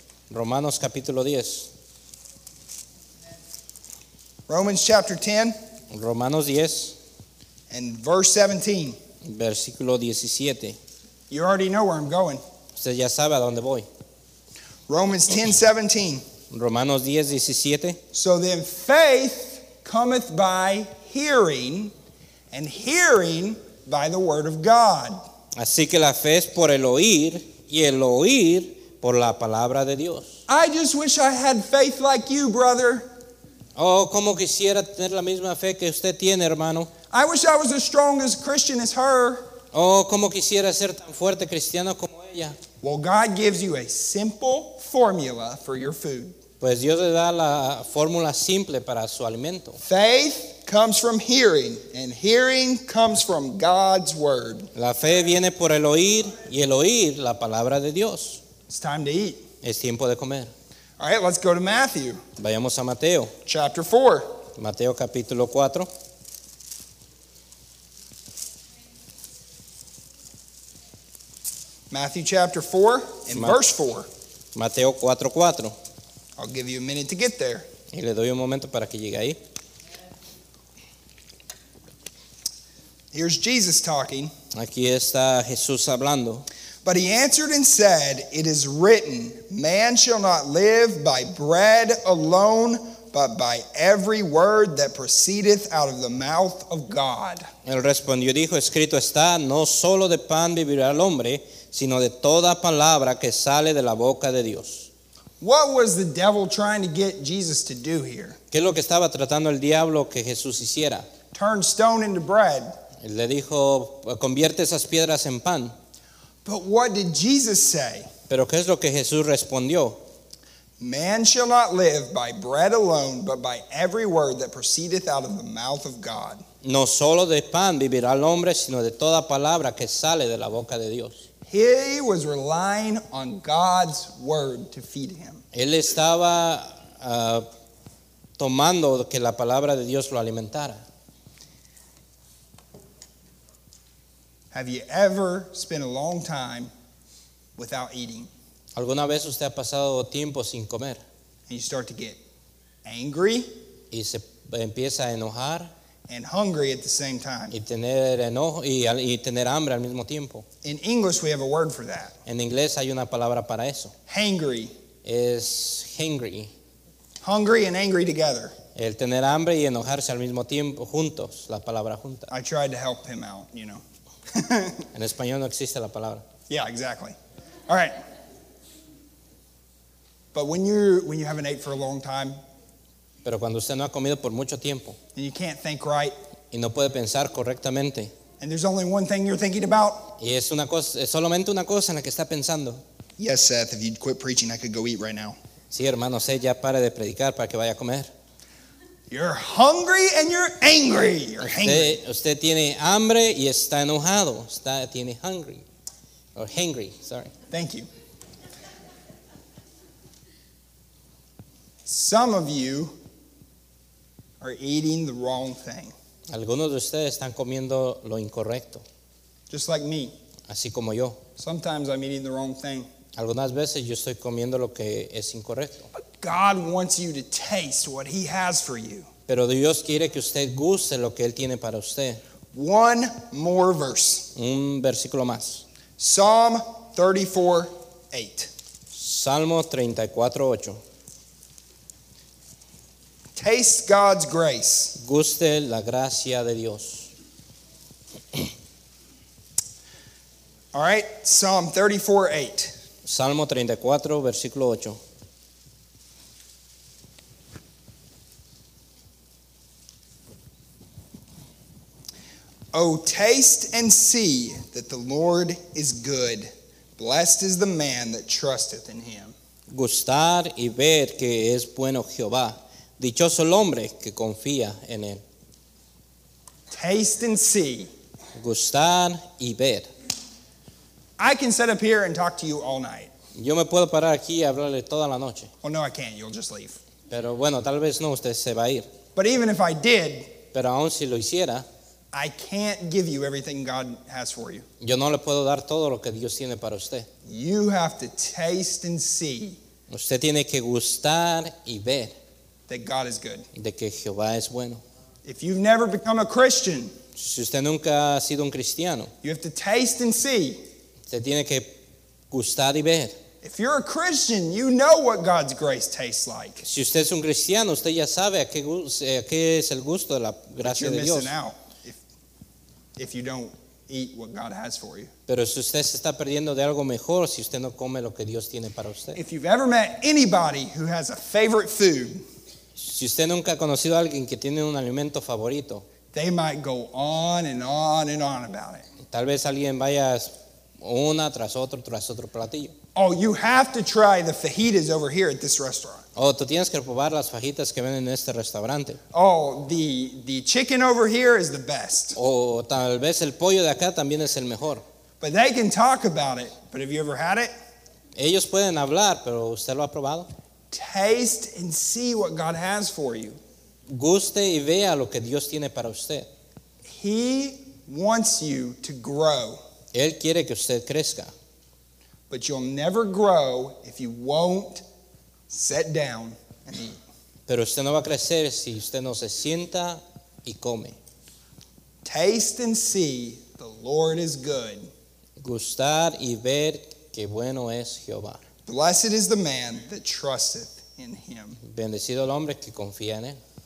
Romanos capítulo 10. Romans chapter 10 Romanos 10, and verse 17. versículo 17. You already know where I'm going. Usted ya sabe a dónde voy. Romans 10 17. Romanos 10, 17. So then faith cometh by hearing, and hearing by the word of God. Así que la fe es por el oír y el oír por la palabra de Dios. I just wish I had faith like you, brother. Oh, cómo quisiera tener la misma fe que usted tiene, hermano. I wish I was as strong as Christian as her. Oh, cómo quisiera ser tan fuerte cristiano como ella. Well, God gives you a simple formula for your food. Pues Dios le da la fórmula simple para su alimento. Faith comes from hearing, and hearing comes from God's word. La fe viene por el oír y el oír la palabra de Dios. It's time to eat. Es tiempo de comer. All right, let's go to Matthew Vayamos a Mateo, chapter 4. Mateo capítulo 4. Matthew chapter 4 and Matthew. verse 4. Mateo 4:4. I'll give you a minute to get there. Y le doy un momento para que llegue ahí. Here's Jesus talking. Aquí está Jesús hablando. But he answered and said, It is written, Man shall not live by bread alone, but by every word that proceedeth out of the mouth of God. Él respondió y dijo, escrito está, no solo de pan vivirá el hombre, sino de toda palabra que sale de la boca de Dios. What was the devil trying to get Jesus to do here? ¿Qué es lo que estaba tratando el diablo que Jesús hiciera? Turn stone into bread. Él le dijo, convierte esas piedras en pan. But what did Jesus say? Pero ¿qué es lo que Jesús respondió? Man shall not live by bread alone, but by every word that proceedeth out of the mouth of God. No solo de pan vivirá el hombre, sino de toda palabra que sale de la boca de Dios. He was relying on God's word to feed him. Él estaba ah, tomando que la palabra de Dios lo alimentara. Have you ever spent a long time without eating? ¿Alguna vez usted ha pasado tiempo sin comer And you start to get angry y se empieza a enojar and hungry at the same time. y tener enojo y, al- y tener hambre al mismo tiempo? In English, we have a word for that En inglés hay una palabra para eso. hangry. Es hungry. Hungry and angry together. El tener hambre y enojarse al mismo tiempo juntos, la palabra junta. I tried to help him out, you know. En español no existe la palabra. yeah, exactly. All right. But when you when you haven't ate for a long time, Pero cuando usted no ha comido por mucho tiempo and you can't think right, y no puede pensar correctamente, and there's only one thing you're thinking about, y es una cosa, es solamente una cosa en la que está pensando. yes, Seth, if you'd quit preaching, I could go eat right now. Sí, hermano, sé ya pare de predicar para que vaya a comer. You're hungry and you're angry. You're hangry. Usted, usted tiene hambre y está enojado. Está, tiene hungry. O hangry, sorry. Thank you. Some of you are eating the wrong thing, Algunos de ustedes están comiendo lo incorrecto, just like me. así como yo. Sometimes I'm eating the wrong thing. Algunas veces yo estoy comiendo lo que es incorrecto. But God wants you to taste what He has for you. Pero Dios quiere que usted guste lo que Él tiene para usted. One more verse Un versículo más. Psalm 34 8. Salmo 34, 8. Taste God's grace. Guste la gracia de Dios. All right, Psalm 34 8. Salmo 34, versículo 8. Oh, taste and see that the Lord is good. Blessed is the man that trusteth in him. Gustar y ver que es bueno Jehová. Dichoso el hombre que confía en Él. Taste and see. Gustar y ver. I can sit up here and talk to you all night. Yo me puedo parar aquí y hablarle toda la noche. Well, no, I can't. You'll just leave. Pero bueno, tal vez no, usted se va a ir. But even if I did, Pero aun si lo hiciera, I can't give you everything God has for you. yo no le puedo dar todo lo que Dios tiene para usted. You have to taste and see Usted tiene que gustar y ver that God is good. de que Jehová es bueno. If you've never become a Christian, Si usted nunca ha sido un cristiano, you have to taste and see. usted tiene que gustar y ver. If you're a Christian, you know what God's grace tastes like. Si usted es un cristiano, usted ya sabe a qué, gus- eh, a qué es el gusto de la But gracia you're de Dios. missing out if, if you don't eat what God has for you. Pero si usted se está perdiendo de algo mejor, si usted no come lo que Dios tiene para usted. If you've ever met anybody who has a favorite food, Si usted nunca ha conocido a alguien que tiene un alimento favorito, they might go on and on and on about it. tal vez alguien vaya una tras otro, tras otro platillo. Oh, you have to try the fajitas over here at this restaurant. Oh, tú tienes que probar las fajitas que venden en este restaurante. Oh, the the chicken over here is the best. O tal vez el pollo de acá también es el mejor. But they can talk about it. But have you ever had it? Ellos pueden hablar, pero usted lo ha probado. Taste and see what God has for you. Guste y vea lo que Dios tiene para usted. He wants you to grow, Él quiere que usted crezca, but you'll never grow if you won't sit down and eat. pero usted no va a crecer si usted no se sienta y come. Taste and see the Lord is good. Gustar y ver que bueno es Jehová. Blessed is the man that trusteth in him. Bendecido el hombre que confía en él.